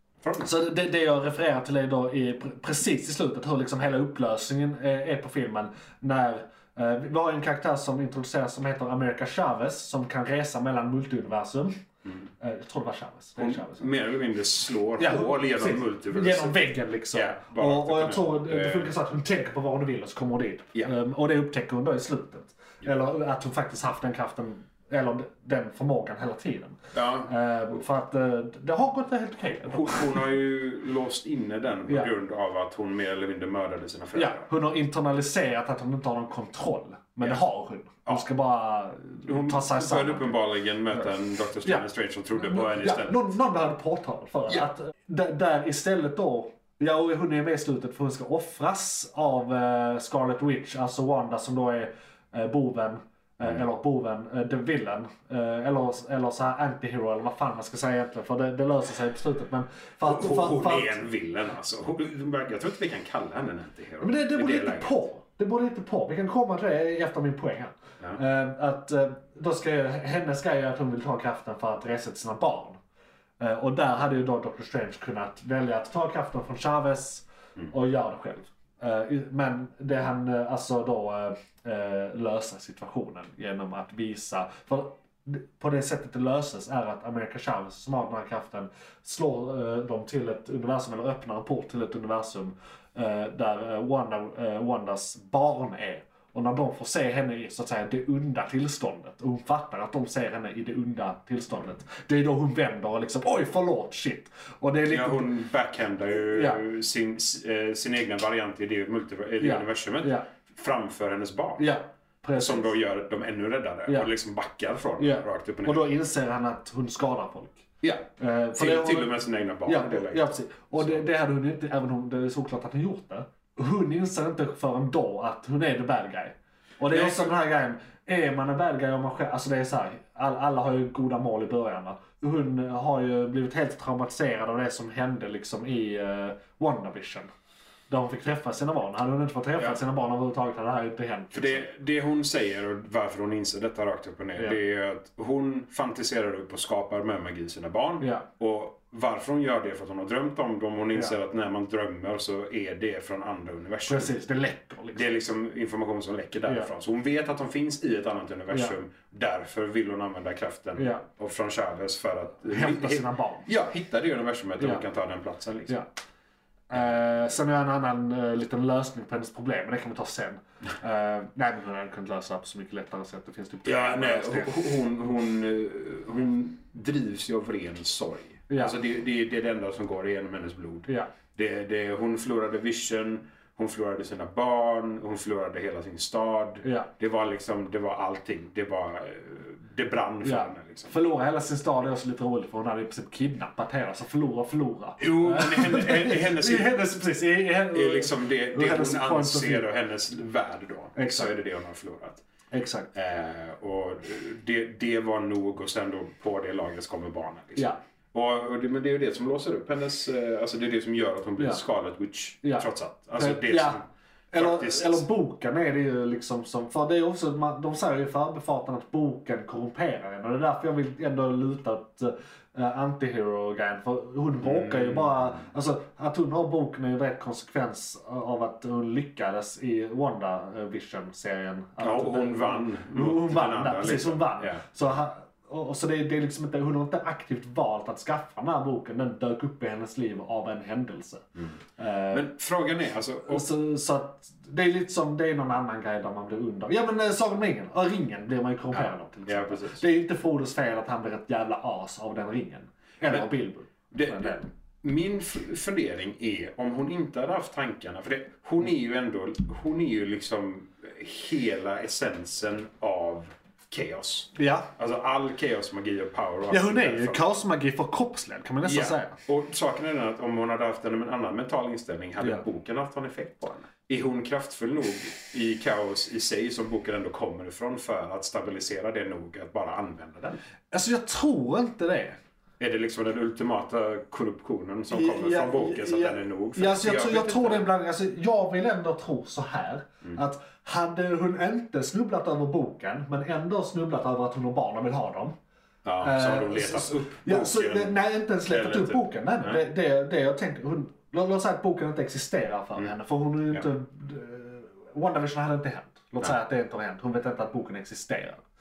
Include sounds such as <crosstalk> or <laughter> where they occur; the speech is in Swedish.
För- Så det, det jag refererar till är då i, pre- precis i slutet hur liksom hela upplösningen eh, är, är på filmen. När eh, vi har en karaktär som introduceras som heter America Chavez som kan resa mellan multiversum. Eh, jag tror det var Chavez. Det är Chavez. Mm. Hon mer eller mindre slår Mm. Ja, hål genom precis. Genom multiversum. väggen liksom. Ja, bara och, och jag rakt tror upp och ner. det funkar så att hon tänker på vad hon vill och så kommer hon dit. Ja. Ehm, Och det upptäcker hon då i slutet. Eller att hon faktiskt haft den kraften, eller den förmågan hela tiden. Ja. Ehm, För att eh, det har gått helt okej. Hon, hon har ju låst inne den på Ja. grund av att hon mer eller mindre mördade sina Ja, föräldrar. Eh, hon har internaliserat att hon inte har någon kontroll. Men det har hon. Hon ska bara eh, Hon ta sig började samman. uppenbarligen möta en Dr. Stephen Ja. Strange som trodde på Nå- henne ja, istället. någon, någon behövde påtala för henne. Ja. Att eh, där, där istället då, ja och hon är med i slutet för hon ska offras av eh, Scarlet Witch, alltså Wanda som då är eh, boven. eh, Mm. Eller boven, eh, the villain. eh, Eller, eller så här antihero eller vad fan man ska säga egentligen. För det, det löser sig på slutet. Men för att, Hon, för, hon för att, är en villain alltså. Hon, hon, verkar- jag tror inte vi kan kalla henne en antihero. Men det, det i beror lite läget. på. Det beror lite på. Vi kan komma till det efter min poäng här. Eh, att eh, då ska ju, hennes grej är att hon vill ta kraften för att resa till sina barn. Eh, och där hade ju då Dr. Strange kunnat välja att ta kraften från Chavez och göra det själv. Eh, i- men det han eh, alltså då eh, eh, lösa situationen genom att visa. För på det sättet det löses är att America Chavez som har den här kraften slår eh, dem till ett universum eller öppnar en port till ett universum eh, där eh, Wanda, eh, Wandas barn är. Och när de får se henne i så att säga, det onda tillståndet och hon fattar att de ser henne i det onda tillståndet. Det är då hon vänder och liksom oj förlåt shit. Och det är lite Ja, hon backhandar ju Ja. sin, s- eh, sin egna variant i det, multiver- i det Ja. universumet Ja. framför hennes barn. Ja, precis. Som då gör dem ännu räddare Ja. och liksom backar från ja. rakt upp och och ner. då inser han att hon skadar folk. ja. Eh, för det Till, har- till och med sina egna barn Ja, i det läget. ja precis. Och det, det hade hon ju inte, även om det är såklart att hon gjort det. Hon inser inte förrän då att hon är the bad guy. Och det är Nej. också den här grejen, är man en bad guy om man själv, alltså det är så här, all, alla har ju goda mål i början va? Hon har ju blivit helt traumatiserad av det som hände liksom i uh, WandaVision. Där hon fick träffa sina barn. Hade hon inte fått träffa Ja. sina barn överhuvudtaget hade det här inte hänt. För liksom. det, det hon säger och varför hon inser detta rakt upp och ner. Ja. Det är ju att hon fantiserar upp och skapar med magi i sina barn. Ja. Och varför hon gör det är för att hon har drömt om dem. Hon inser Ja. att när man drömmer så är det från andra universum. Precis, det läcker liksom. Det är liksom information som läcker därifrån. Så hon vet att de finns i ett annat universum. Därför vill hon använda kraften Ja. och från Chavez för att Hämta sina barn. Ja, hitta det universumet där Ja. hon kan ta den platsen. Liksom. Ja. Eh, sen har jag en annan eh, liten lösning på hennes problem, men det kan vi ta <laughs> sen. Eh, nej, men hon hade kunnat lösa det på så mycket lättare sätt. Det finns typ Ja, nej, lösningar. hon, hon, eh, hon drivs ju av ren sorg. Ja. Alltså det, det, det är det enda som går igenom hennes blod. Ja. Det, det, hon förlorade vision, hon förlorade sina barn, hon förlorade hela sin stad. Ja. Det var liksom, det var allting. Det, var, eh, det brann för Ja. henne. Liksom. Förlora hela sin stad är också lite roligt, för hon hade i princip kidnappat hela, så förlora, förlora. <laughs> Jo, men hennes, hennes, I hennes, precis, i, i, det är liksom det, ur det hennes hon point of anser view. och hennes värld då. Exakt. Så är det det hon har förlorat. Exakt. Eh, och det, det var nog och sen då på det laget kommer barnen. Liksom. Ja. Och, och det, men det är ju det som låser upp hennes... eh, Alltså det är det som gör att hon blir Ja. Scarlet Witch Ja. trots allt. Alltså det ja. som eller, faktiskt... eller boken är det ju liksom som, för det är också, man, de säger ju i förbifarten att boken korrumperar en och det är därför jag vill ändå luta åt uh, antihero-grejen. För hon råkar Mm. ju bara, alltså att hon har boken är ju direkt konsekvens av att hon lyckades i WandaVision-serien. Ja, Att- och hon vann Hon, mot hon vann den där, andra, precis liksom. hon vann. Ja. Så ha- och, och så det, det är liksom inte, hon har inte aktivt valt att skaffa den här boken. Den dök upp i hennes liv av en händelse. Eh, Men frågan är alltså... och Och, så, så att det är lite som, det är någon annan grej där man blir under. Ja men eh, Sagan om ringen, Ja, ringen blir man ju korrumperad av till ja, exempel. precis. det är ju inte Frodos fel att han blir ett jävla as av den ringen. Eller Men- av Bilbo. Det, för en det, del. min f- fundering är om hon inte hade haft tankarna. För det, hon är ju ändå, hon är ju liksom hela essensen av kaos. Ja. Alltså all kaosmagi och power. och ja, allt hon är ju därifrån. kaosmagi förkroppsligad kan man nästan säga. Och saken är den att om hon hade haft en annan mental inställning hade Ja. boken haft någon effekt på henne. Är hon kraftfull nog i kaos i sig som boken ändå kommer ifrån för att stabilisera det nog att bara använda den? Alltså jag tror inte det. Är det liksom den ultimata korruptionen som kommer Ja, från boken så att ja, den är nog? Ja, alltså, jag, tror, jag vet tror det inte. Mm. är en blandning. Alltså, jag vill ändå tro så här. Att hade hon inte snubblat över boken, men ändå snubblat över att hon och barnen vill ha dem. Ja, så har de eh, letat så- upp Ja, så, boken. nej, inte ens letat Eller upp typ- boken. Nej, nej. Det, det, det jag tänker, hon, låt, låt säga att boken inte existerar för henne. För hon är ju Mm. Ja. inte... eh, WandaVision hade inte hänt. Låt säga att det inte har hänt. Hon vet inte att boken existerar.